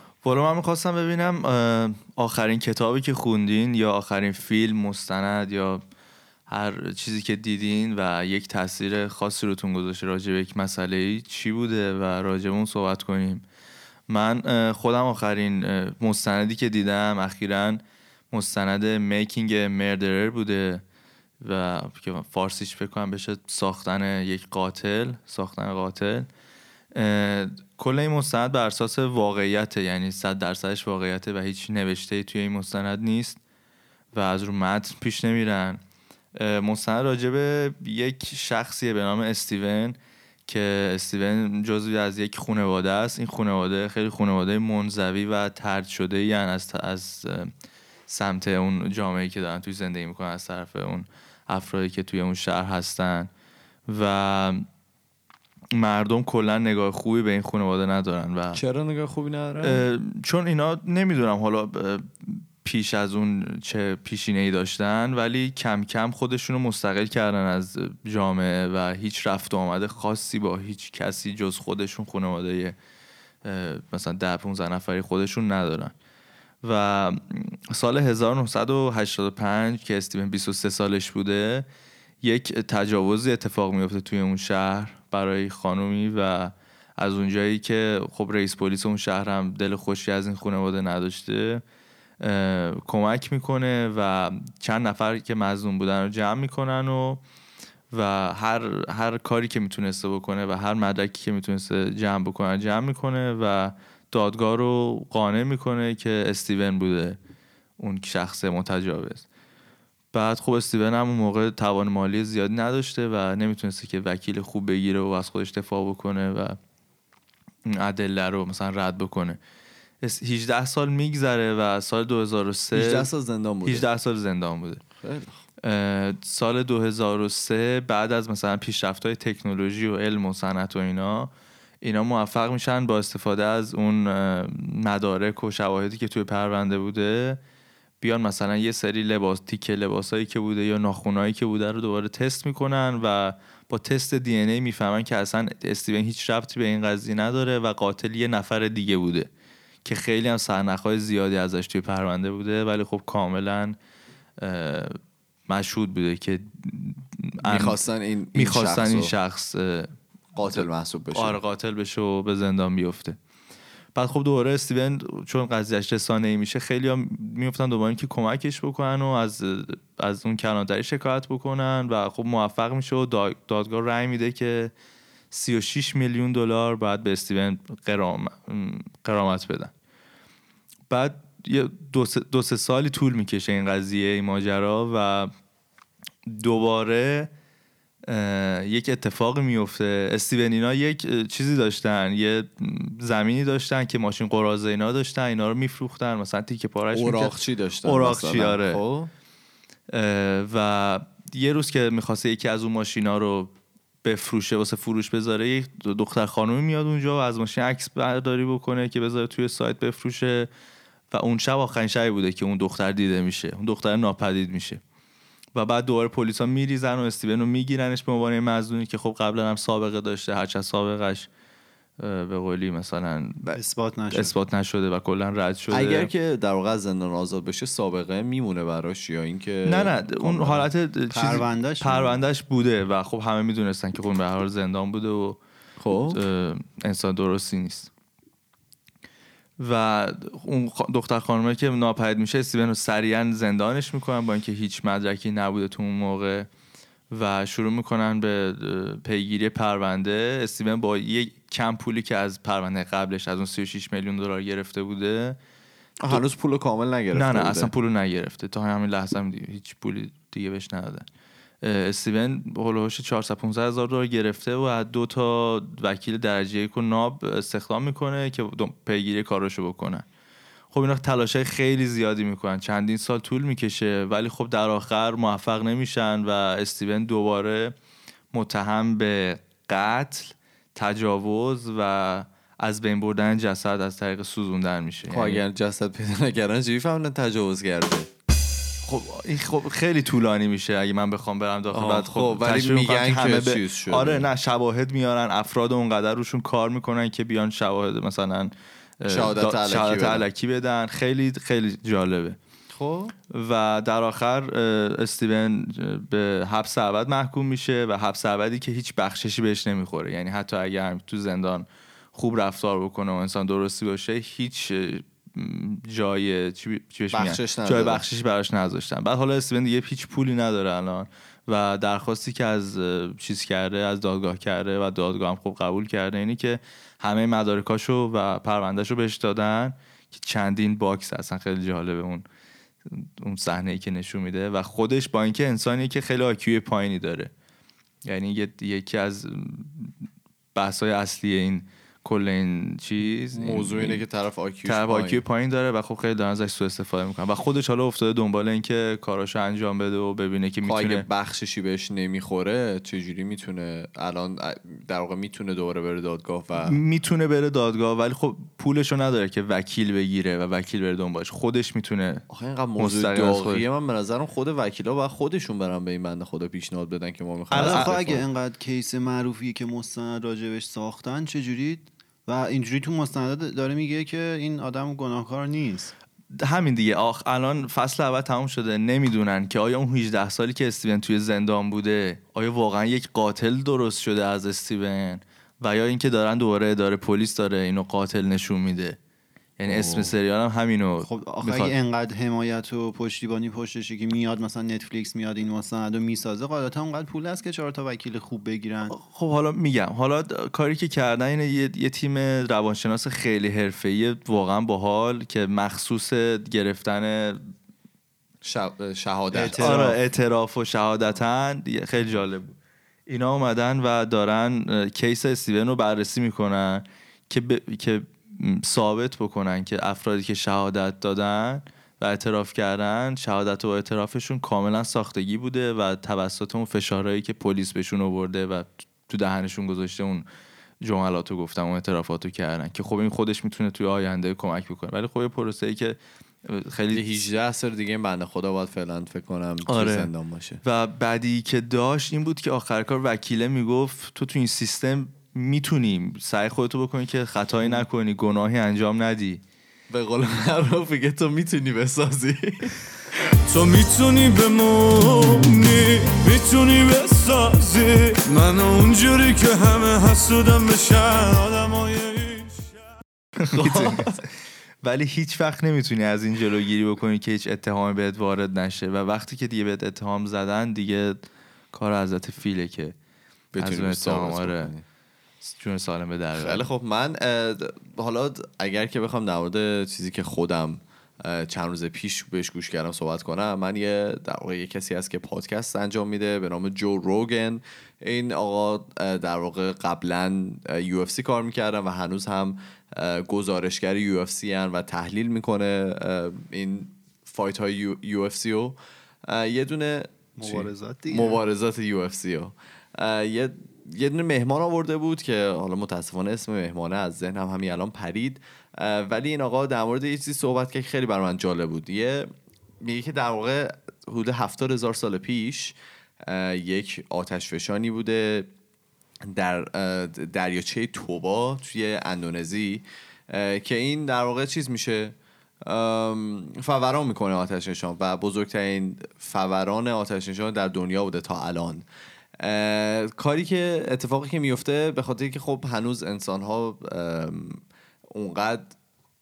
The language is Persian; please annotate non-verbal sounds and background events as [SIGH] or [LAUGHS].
والا من می‌خواستم ببینم آخرین کتابی که خوندین یا آخرین فیلم مستند یا هر چیزی که دیدین و یک تاثیر خاصی روتون گذاشته. راجع به یک مسئله چی بوده و راجع اون صحبت کنیم. من خودم آخرین مستندی که دیدم اخیرا مستند میکینگ مردرر بوده و که فارسیش فکر کنم بشه ساختن یک قاتل ساختن قاتل. کل این مستند بر اساس واقعیت یعنی صد درصدش واقعیته و هیچ نوشته توی این مستند نیست و از رو متن پیش نمیرن. مستند راجبه یک شخصیه به نام استیون که استیون جزوی از یک خانواده است. این خانواده خیلی خانواده منزوی و ترد شده یعنی از, از سمت اون جامعه که دارن توی زندگی می‌کنن از طرف اون افرادی که توی اون شهر هستن. و مردم کلا نگاه خوبی به این خانواده ندارن و چرا نگاه خوبی ندارن؟ چون اینا نمی‌دونم حالا پیش از اون چه پیشینه ای داشتن ولی کم کم خودشون رو مستقل کردن از جامعه و هیچ رفت و آمده خاصی با هیچ کسی جز خودشون خانواده مثلا ده 15 نفری خودشون ندارن. و سال 1985 که استیون 23 سالش بوده یک تجاوزی اتفاق میفته توی اون شهر برای خانومی و از اونجایی که خب رئیس پلیس اون شهر هم دل خوشی از این خانواده نداشته کمک می‌کنه و چند نفر که مظلوم بودن رو جمع می‌کنن و و هر هر کاری که می‌تونسته بکنه و هر مدرکی که می‌تونسته جمع بکنه جمع می‌کنه و دادگاه رو قانع می‌کنه که استیون بوده. اون شخص متجاوز. بعد خب استیون هم اون موقع توان مالی زیادی نداشته و نمی‌تونسته که وکیل خوب بگیره و از خودش دفاع بکنه و ادله رو مثلا رد بکنه. 18 سال میگذره و سال 2003 18 سال زندان بوده. 18 سال زندان بوده. سال 2003 بعد از مثلا پیشرفت های تکنولوژی و علم و صنعت و اینا اینا موفق میشن با استفاده از اون مدارک و شواهدی که توی پرونده بوده. بیان مثلا یه سری لباس تیکه لباسایی که بوده یا ناخونایی که بوده رو دوباره تست می‌کنن و با تست دی ای می‌فهمن که اصلا استیون هیچ ربطی به این قضیه نداره و قاتل یه نفر دیگه بوده که خیلی هم سرنخهای زیادی ازش توی پرونده بوده ولی خب کاملا مشهود بوده که می‌خواستن این, می‌خواستن این شخص قاتل محسوب بشه. آره قاتل بشه و به زندان بیفته. بعد خب دوباره استیون چون قضیهش رسانه ای میشه خیلی هم میفتن دوباره که کمکش بکنن و از از اون کلانتری شکایت بکنن و خب موفق میشه و دادگاه رأی میده که 36 میلیون دلار باید به استیون قرام، قرامت بدن. بعد یه دو دو سه سالی طول می‌کشه این قضیه این ماجرا و دوباره یک اتفاق میفته استیون اینا یک چیزی داشتن یه زمینی داشتن که ماشین قرازه اینا داشتن اینا رو میفروختن مثلا تیکه پارش اوراقچی داشتن اوراقچی آره. خب. و یه روز که می‌خواسته یکی از اون ماشینا رو بفروشه واسه فروش بذاره یک دختر خانومی میاد اونجا و از ماشین عکس برداری بکنه که بذاره توی سایت بفروشه. و اون شب آخرین شبی بوده که اون دختر دیده میشه. اون دختر ناپدید میشه. و بعد دوباره پلیس ها میریزن و استیون رو میگیرنش به عنوان مزدونی که خب قبلا هم سابقه داشته هرچند سابقش به قولی مثلا اثبات نشده. اثبات نشده و کلا رد شده. اگر که در واقع زندان آزاد بشه سابقه میمونه براش یا اینکه نه نه اون حالت پروندهش پروندهش بوده و خب همه می‌دونستن که خب به هر زندان بوده و خب. انسان درستی نیست. و اون دختر خانمه که ناپدید میشه استیون رو سریعا زندانش می‌کنن با اینکه هیچ مدرکی نبوده تو اون موقع و شروع می‌کنن به پیگیری پرونده. استیون با یه کم پولی که از پرونده قبلش از اون 36 میلیون دلار گرفته بوده. هنوز پول کامل نگرفته نه نه بوده. اصلا پول نگرفته. تا همین لحظه هم هیچ پولی دیگه بهش ندادن. استیون هولوش 415 هزار دلار گرفته و از دو تا وکیل درجه یک و ناب استخدام می‌کنه که پیگیری کاراشو بکنن خب اینا تلاش خیلی زیادی می‌کنن. چندین سال طول می‌کشه ولی خب در آخر موفق نمیشن و استیون دوباره متهم به قتل تجاوز و از بین بردن جسد از طریق سوزوندن میشه. خب اگر جسد پیدا نکردن چجوری فهمیدن تجاوز کرده خب این خب خیلی طولانی میشه اگه من بخوام برم داخل بعد خب، خب ولی میگن که همه چیز شده. آره نه شواهد میارن افراد اونقدر روشون کار می‌کنن که بیان شواهد مثلا شهادت علکی شهادت بدن. علکی بدن خیلی خیلی جالبه خب و در آخر استیون به حبس ابد محکوم میشه و حبس ابدی که هیچ بخششی بهش نمی‌خوره یعنی حتی اگر تو زندان خوب رفتار بکنه و انسان درستی باشه هیچ جای چی؟ بخشش جای. بخششی براش نذاشتن بعد حالا استیون دیگه هیچ پولی نداره الان و درخواستی که از چیز کرده از دادگاه کرده و دادگاه هم خوب قبول کرده اینی که همه مدارکاشو و پروندهشو بهش دادن که چندین باکس اصلا خیلی جالبه اون اون صحنه ای که نشون میده و خودش با اینکه انسانیه که خیلی آکیوی پایینی داره یعنی یکی از بحث های اصلی این کل این چیز موضوع اینه این که طرف آکیوش طرف پایین. آکیوی پایین داره و خب خیلی دارن ازش سوء استفاده می‌کنن و خودش حالا افتاده دنبال اینکه کاراشو انجام بده و ببینه که خب اگه می‌تونه بخششی بهش نمی‌خوره چجوری می‌تونه الان در واقع می‌تونه دوباره بره دادگاه و می‌تونه بره دادگاه ولی خب پولشو نداره که وکیل بگیره و وکیل بره دنبالش. خودش می‌تونه آخه اینقدر موضوع داغیه. من به نظرم خود وکیلا باید خودشون برن به این بنده خدا پیشنهاد بدن که ما می‌خوایم. اگه انقدر کیس معروفی که مستند راجبش ساختن چجوری؟ و اینجوری تو مستندات داره میگه که این آدم گناهکار نیست. همین دیگه. آخ الان فصل اول تموم شده. نمی‌دونن که آیا اون 18 سالی که استیون توی زندان بوده آیا واقعا یک قاتل درست شده از استیون؟ و یا اینکه دارن دوباره اداره پلیس داره اینو قاتل نشون میده. یعنی اسم سریال هم همینو خب آخه می‌خواد. اگه انقدر حمایت و پشتیبانی پشتشه که میاد مثلا نتفلیکس میاد این مستند رو می‌سازه قاعدتا اونقدر پول هست که چهار تا وکیل خوب بگیرن. خب حالا میگم حالا کاری که کردن اینه یه, یه تیم روانشناس خیلی حرفه‌ای واقعا باحال که مخصوص گرفتن ش- شهادت. اعتراف. آره اعتراف و شهادتن دیگه خیلی جالب بود. اینا اومدن و دارن کیس استیون رو بررسی می‌کنن که, ب- که ثابت بکنن که افرادی که شهادت دادن و اعتراف کردن شهادت و اعترافشون کاملا ساختگی بوده و توسط اون فشارهایی که پلیس بهشون آورده و تو دهنشون گذاشته اون جملات رو گفتن اون اعترافات رو کردن که خب این خودش می‌تونه توی آینده کمک بکنه. ولی خب یه پروسه ای که خیلی 18 سال دیگه این بنده خدا باید فعلا فکر کنم آره. زندان باشه. و بعدی که داشت این بود که آخر کار وکیله می‌گفت تو تو این سیستم می‌تونی سعی خودتو بکنی که خطایی نکنی گناهی انجام ندی. به قول معروف میگه تو می‌تونی بسازی. تو می‌تونی بمونی می‌تونی بسازی. من اونجوری که همه حسودم بشن شهر. [LAUGHS] [LAUGHS] ولی هیچ وقت نمی‌تونی از این جلوگیری بکنی که هیچ اتهامی بهت وارد نشه و وقتی که دیگه بهت اتهام زدن دیگه کار حضرت فیله که از بتونی اون اتهام آره. جون سالم به در خیلی. خب من حالا اگر که بخوام در مورد چیزی که خودم چند روز پیش بهش گوش کردم صحبت کنم. من یه در واقع یه کسی هست که پادکست انجام میده به نام جو روگن این آقا در واقع قبلا یو اف سی کار می‌کردن و هنوز هم گزارشگر یو اف سی و تحلیل می‌کنه این فایت های یو اف سی رو. یه دونه؟ مبارزات دیگه. مبارزات یو اف سی یه یه دونه مهمان آورده بود که حالا متاسفانه اسم مهمانه از ذهنم همین الان پرید. ولی این آقا در مورد یه چیزی صحبت که خیلی بر من جالب بود. یه میگه که در واقع حدود هفتاد هزار سال پیش یک آتش فشانی بوده در دریاچه توبا توی اندونزی که این در واقع چیز میشه؟ فوران می‌کنه آتش نشان و بزرگترین فوران آتش نشان در دنیا بوده تا الان. کاری که اتفاقی که میفته به خاطر که خب هنوز انسان ها اونقدر